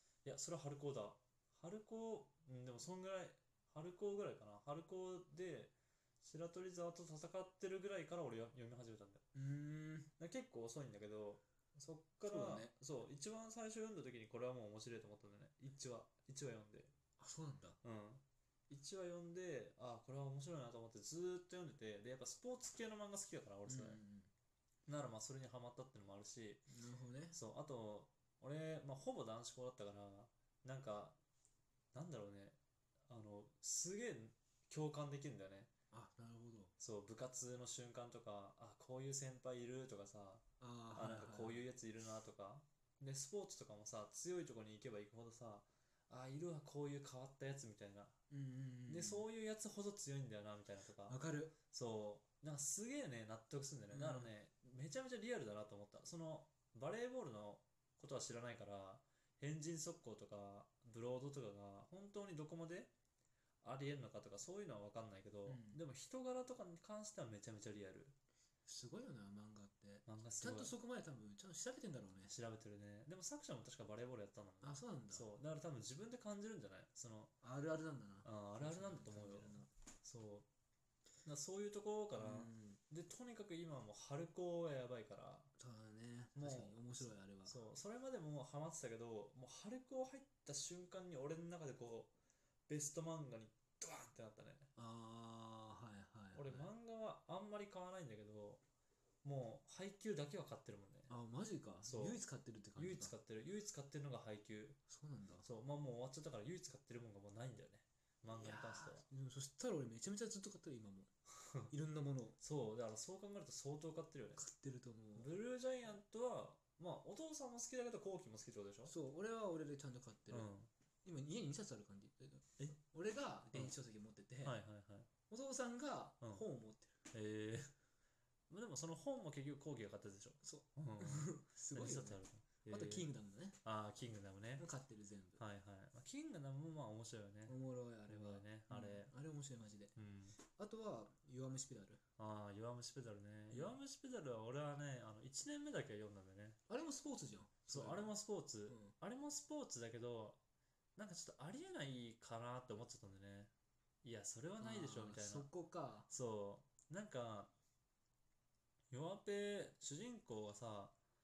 いやそれは春高だ春高うんでもそんぐらい春高ぐらいかな春高で白鳥沢と戦ってるぐらいから俺は読み始めたんだよー、うーんだから結構遅いんだけどそっからそうだねそう一番最初読んだ時にこれはもう面白いと思ったんだよね1話1話読んであそうなんだうん、1話読んであこれは面白いなと思ってずーっと読んでてでやっぱスポーツ系の漫画好きだから俺それ、うんならまあそれにハマったってのもあるしなるほどねそうあと俺、まあ、ほぼ男子校だったからなんかなんだろうねあのすげえ共感できるんだよねあなるほどそう部活の瞬間とかあこういう先輩いるとかさあーあなんかうこういうやついるなとかでスポーツとかもさ強いとこに行けば行くほどさあいるわこういう変わったやつみたいなうんうんうんでそういうやつほど強いんだよなみたいなとわかかるそうなんかすげえね納得するんだよね、うんあのねめちゃめちゃリアルだなと思ったそのバレーボールのことは知らないから変人速攻とかブロードとかが本当にどこまでありえるのかとかそういうのは分かんないけど、うんでも人柄とかに関してはめちゃめちゃリアルすごいよな漫画って漫画ちゃすんとそこまごいで多分ちゃんと調べてんだろうね調べてるねでも作者も確かバレーボールやったんだもんあねそうなんだそうだから多分自分で感じるんじゃないそのあるあるなんだなあーあれあれなんだと思うよ感じるなそうだからそういうところから、うんでとにかく今はもう春高はやばいからそうだねもう確かに思面白いあれはそうそれまでもハマってたけどもうハルコ入った瞬間に俺の中でこうベスト漫画にドワンってなったねああはいはい、はい、俺漫画はあんまり買わないんだけどもう配給だけは買ってるもんねあマジかそう唯一買ってるって感じ唯一買ってってる唯一買ってるのが配給そうなんだそうまあもう終わっちゃったから唯一買ってるもんがもうないんだよね漫画に関してはいやーでもそしたら俺めちゃめちゃずっと買ってる 今もいろんなものをそうだからそう考えると相当買ってるよね買ってると思うブルージャイアントはまあお父さんも好きだけど後期も好きってことでしょそう俺は俺でちゃんと買ってる、う今家に2冊ある感じえ俺が電子書籍持ってて、んはいはいはいお父さんがうん本を持ってる、へえまあでもその本も結局講義が買ったでしょそううんすごいよ、ね、あとキングダムだねああキングダムねもう買ってる全部はいはいまあキングダムもまあ面白いよねおもろいあれはおもろいねあれうんあれ面白いマジでうんあとは弱虫ペダルああ弱虫ペダルね弱虫ペダルは俺はねあの1年目だけ読んだんだよねあれもスポーツじゃんそうあれもスポーツうんあれもスポーツだけどなんかちょっとありえないかなって思っちゃったんだよねいやそれはないでしょみたいあーなそこかそうなんか弱ペ主人公がさ